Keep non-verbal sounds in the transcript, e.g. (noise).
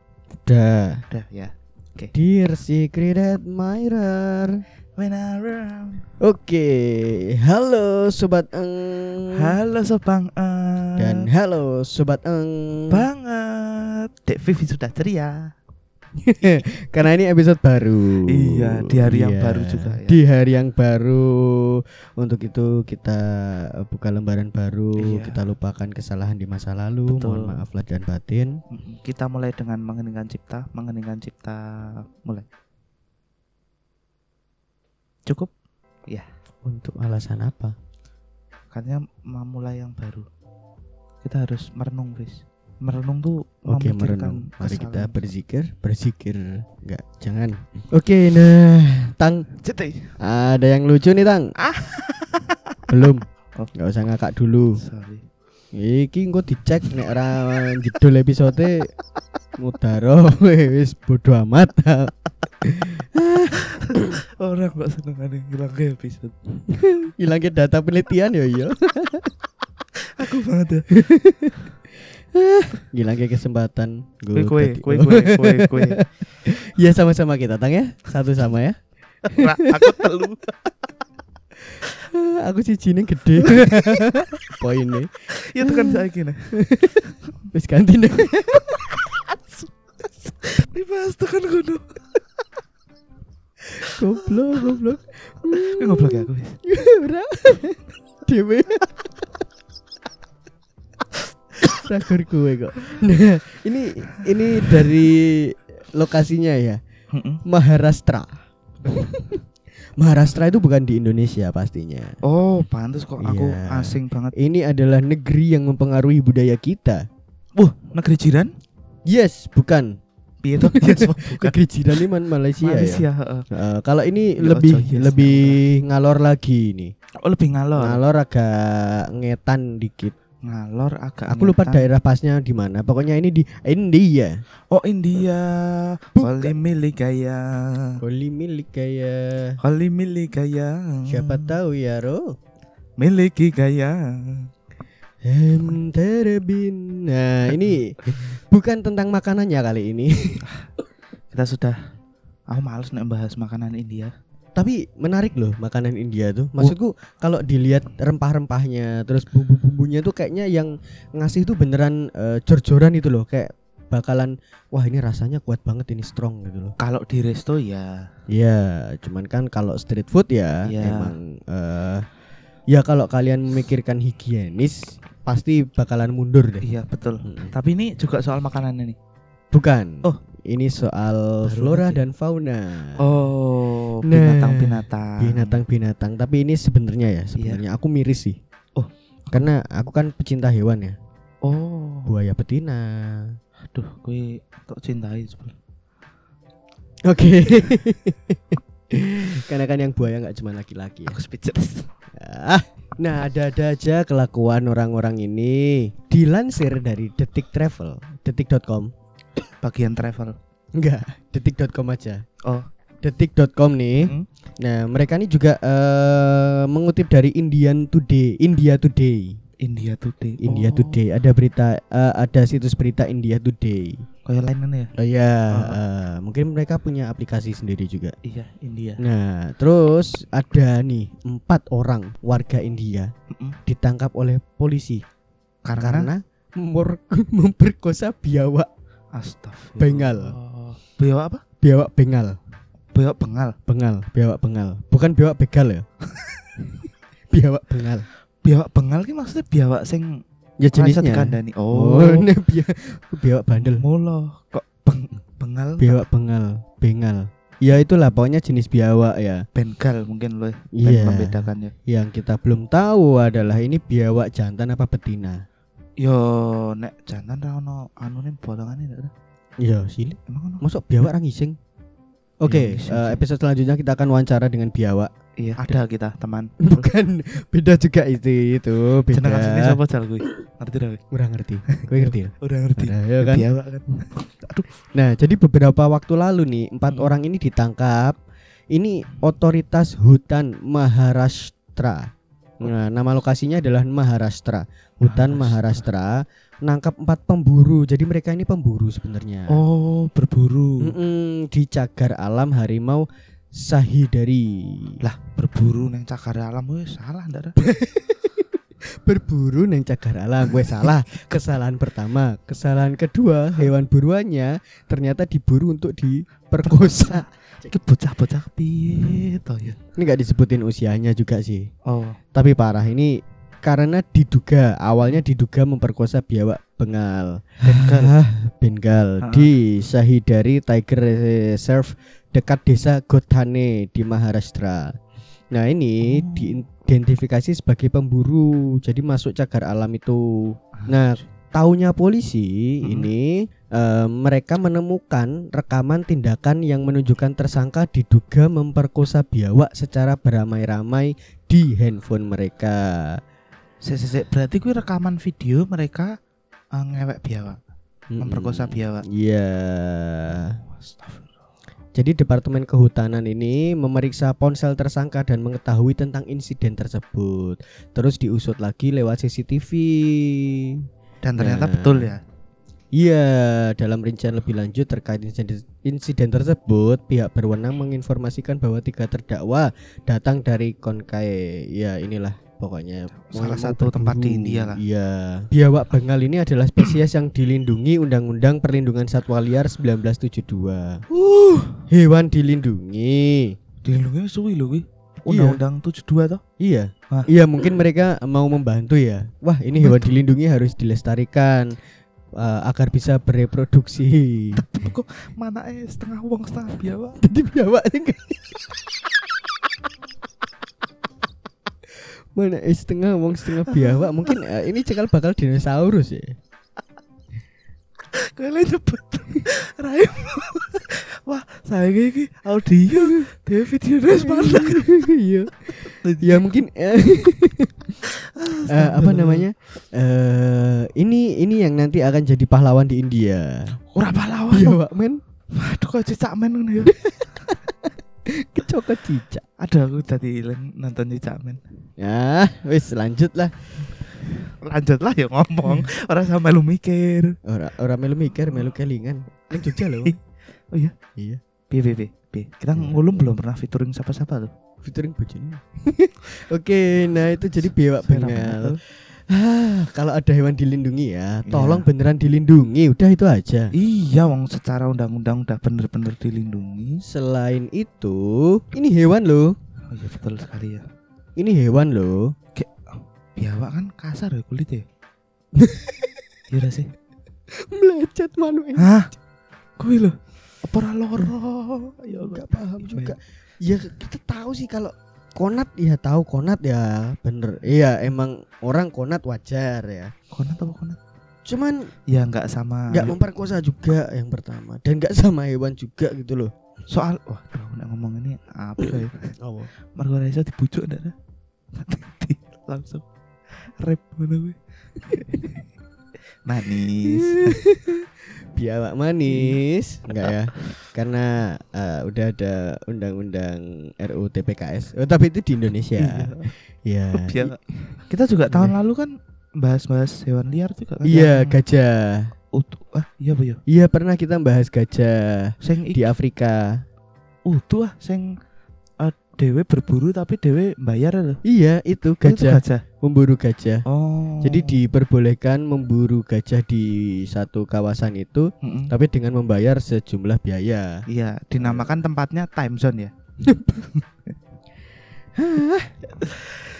Udah. Udah ya. Dear Secret Admirer. When I run. Oke, halo sobat eng. Halo Sobang eh. Dan halo sobat eng. banget. Dek Vivi sudah ceria. (laughs) Karena ini episode baru. Iya, di hari yang Iya, baru juga ya. Di hari yang baru. Untuk itu kita buka lembaran baru. Iya. Kita lupakan kesalahan di masa lalu. Betul. Mohon maaf lahir dan batin. Kita mulai dengan mengeningkan cipta, mengeningkan cipta mulai. Cukup? Untuk alasan apa? Karena mau mulai yang baru. Kita harus merenung, Fris. Merenung tuh Oke memikirkan merenung. Mari kita kesalahan. berzikir, berzikir. Enggak, jangan. Oke, nah, Tang, Cete. ada yang lucu nih, Tang. Ah. (laughs) Belum. Oh. Enggak usah ngakak dulu. Sorry. Iki engko dicek nek ora jedul episode mudaro (laughs) wis bodo amat. (laughs) Orang kok seneng ada hilang ke episode. Hilangnya data penelitian ya iya. Aku banget ya. Hilangnya kesempatan. Kue Gua kue kue kue kue (laughs) kue. Ya sama-sama kita Tang ya. Satu sama ya. Aku telu. (laughs) Aku jining gede. (laughs) Poinnya Ya tekan saya gini. wis ganti deh. Dibahas tekan kono. Goblok, goblok. Kowe ngoblok ya aku. Ora. Dewe. Ragur gue kok. (laughs) Nah, ini ini dari lokasinya ya. Maharashtra. (laughs) Maharashtra itu bukan di Indonesia pastinya. Oh, pantas kok aku Iya. asing banget. Ini adalah negeri yang mempengaruhi budaya kita. Wah, negeri jiran? Yes, bukan. Piye to? (laughs) Yes, bukan. Negeri jiran ini man- Malaysia, ya. Malaysia, heeh. Eh, kalau ini Ya, lebih ojo, yes, lebih ngalor lagi ini. Oh, lebih ngalor. Ngalor agak ngetan dikit. Ngalor agak Aku lupa ngetan. daerah pasnya di mana. Pokoknya ini di India. Oh, India. Bukan. Holy milik gaya. Holy milik gaya. Holy milik gaya. Siapa tahu ya, Ro. Miliki gaya. Hem terebin. Nah, ini bukan tentang makanannya kali ini. (laughs) Kita sudah Aku males nih bahas makanan India. Tapi menarik loh makanan India tuh. Maksudku kalau dilihat rempah-rempahnya, terus bumbu-bumbunya tuh kayaknya yang ngasih tuh beneran eh, jor-joran itu loh, kayak bakalan wah ini rasanya kuat banget ini strong gitu loh. Kalau di resto ya Iya, cuman kan kalau street food ya Iya. emang eh ya kalau kalian memikirkan higienis pasti bakalan mundur deh. iya betul. Mm-mm. Tapi ini juga soal makanan ini. Bukan. Oh. Ini soal Baru flora aja. dan fauna. Oh, Nah, binatang-binatang. Binatang-binatang, tapi ini sebenarnya ya, sebenarnya aku miris sih. Oh. Karena aku kan pecinta hewan ya. Oh, Buaya betina. aduh, gue kok cintai sebenarnya. Oke. (laughs) Karena kan yang buaya nggak cuma laki-laki ya. Aku speechless. Ah, nah ada-ada aja kelakuan orang-orang ini. Dilansir dari Detik Travel, detik.com. Bagian travel. Enggak, detik.com aja. Oh, Detik.com nih. mm, Nah, mereka ini juga eh, mengutip dari Indian Today, India Today. India Today. India Oh, Today ada berita eh, ada situs berita India Today. Kayak lain ya? Oh ya, Oh. eh, mungkin mereka punya aplikasi sendiri juga. Iya, India. Nah, terus ada nih empat orang warga India Mm-mm. ditangkap oleh polisi Karena, karena memper- (laughs) memperkosa biawak Astagfirullah. Bengal. Biawak apa? biawak bengal Biawak bengal. bengal biawak bengal bukan biawak begal ya (laughs) biawak bengal Biawak bengal ki maksudnya biawak sing ya jenisnya dikandani. oh, Oh, ini bia- biawak bandel Mula kok beng, bengal biawak bengal bengal ya itulah pokoknya jenis biawak ya bengal mungkin loh Iya. membedakannya. yang kita belum tahu adalah ini biawak jantan apa betina Yo nek jantan ra ono anune bolongane ndak ada. iya sih Emang ono? masuk biawak orang ngising Oke, Iya, ngising eh, episode selanjutnya kita akan wawancara dengan biawak. Iya, ada kita teman. (laughs) Bukan, beda juga itu, itu beda. Jeneng asline sapa jal kuwi? Ngerti ra kowe? Kurang ngerti. Gue ngerti ya. Udah ngerti. Ada, ya kan? Biawak kan. Nah, jadi beberapa waktu lalu nih empat Mm. orang ini ditangkap. Ini otoritas hutan Maharashtra. Nah, nama lokasinya adalah Maharashtra. Hutan Maharashtra. Maharashtra nangkap empat pemburu. Jadi mereka ini pemburu sebenarnya. Oh, berburu. Mm-mm, di cagar alam harimau Sahidari. Lah, berburu neng cagar alam wes salah ndak (laughs) berburu neng cagar alam gue salah (laughs) kesalahan pertama kesalahan kedua hewan buruannya ternyata diburu untuk diperkosa Iki bocah-bocah piye to ya? ini nggak disebutin usianya juga sih Oh, tapi parah ini karena diduga awalnya diduga memperkosa biawak bengal Bengal. Ah, Bengal Ah. di Sahidari Tiger Reserve dekat desa Godhane di Maharashtra. Nah ini Oh. diidentifikasi sebagai pemburu, jadi masuk cagar alam itu. Nah, Taunya polisi Mm-mm. ini eh, mereka menemukan rekaman tindakan yang menunjukkan tersangka diduga memperkosa biawak secara beramai-ramai di handphone mereka. Sik, sik, sik. berarti gue rekaman video mereka eh, ngewek biawak, Mm-mm. memperkosa biawak. Iya. Astagfirullah. Jadi Departemen Kehutanan ini memeriksa ponsel tersangka dan mengetahui tentang insiden tersebut. Terus diusut lagi lewat CCTV. Dan ternyata Nah. betul ya. Iya, dalam rincian lebih lanjut terkait insiden, insiden tersebut, pihak berwenang menginformasikan bahwa tiga terdakwa datang dari Konkai. Ya, inilah pokoknya Salah satu tempat di. India lah. Iya. Biawak Bengal ini adalah spesies yang dilindungi Undang-Undang Perlindungan Satwa Liar 1972. Uh, Hewan dilindungi. dilindungi suwi lho. Iya. Undang-undang 72 toh. Iya. Hah? Iya, mungkin mereka mau membantu ya. Wah, ini hewan dilindungi harus dilestarikan eh, agar bisa bereproduksi. Kok mana eh setengah wong setengah biawak. Jadi enggak. Mana eh, setengah wong setengah biawak mungkin eh, ini cekal bakal dinosaurus ya. Kalian nyebut Rahim. Wah, saya iki audio dia video responda. Iya. Ya mungkin eh, (laughs) eh, apa namanya? Eh ini ini yang nanti akan jadi pahlawan di India. Ora pahlawan. Biawak men Waduh kok cicak men ya. (laughs) kecokot cicak. Ada aku tadi nonton cicak men. Ya, wis lanjut lah. Lanjut lah ya ngomong. Orang sama lu mikir. Ora ora melu mikir, melu kelingan. Ning Jogja loh. Oh iya? Iya. Piye piye, piye. Kita ngulum belum pernah featuring siapa-siapa tuh. Featuring bojone. (laughs) Oke, nah itu jadi biawak Selera Bengal. Ah, kalau ada hewan dilindungi ya, Iya. tolong beneran dilindungi. Udah itu aja. Iya, wong secara undang-undang udah bener-bener dilindungi. Selain itu, ini hewan loh. Oh iya betul sekali ya. Ini hewan loh. Biawak kan kasar ya kulitnya. (laughs) Iya dah sih. Melecet manuel. Hah? Kuwi lho. Apa loro? Ya. Enggak paham juga. Ya kita tahu sih kalau konat ya tahu konat ya bener. Iya emang orang konat wajar ya. Konat apa konat? Cuman Ya enggak sama. nggak memperkosa juga yang pertama dan nggak sama hewan juga gitu loh. soal wah aku nek ngomong ini apa ya? Oh. Margo iso dibujuk ndak ada. Langsung rap ngono kuwi. (laughs) Manis. (laughs) Biawak manis enggak ya? Karena eh, udah ada undang-undang RUU TPKS. Oh, tapi itu di Indonesia. Iya. Iya. Biawak. Kita juga tahun lalu kan bahas-bahas hewan liar juga kan. Iya, gajah. utuh. Ah, iya apa ya? Iya, pernah kita bahas gajah Sing di Afrika. utuh ah sing eh, dewe berburu tapi dewe bayar lho. Iya, itu Itu gajah, gajah. memburu gajah. Oh. Jadi diperbolehkan memburu gajah di satu kawasan itu Mm-mm. tapi dengan membayar sejumlah biaya. Iya, dinamakan tempatnya time zone ya.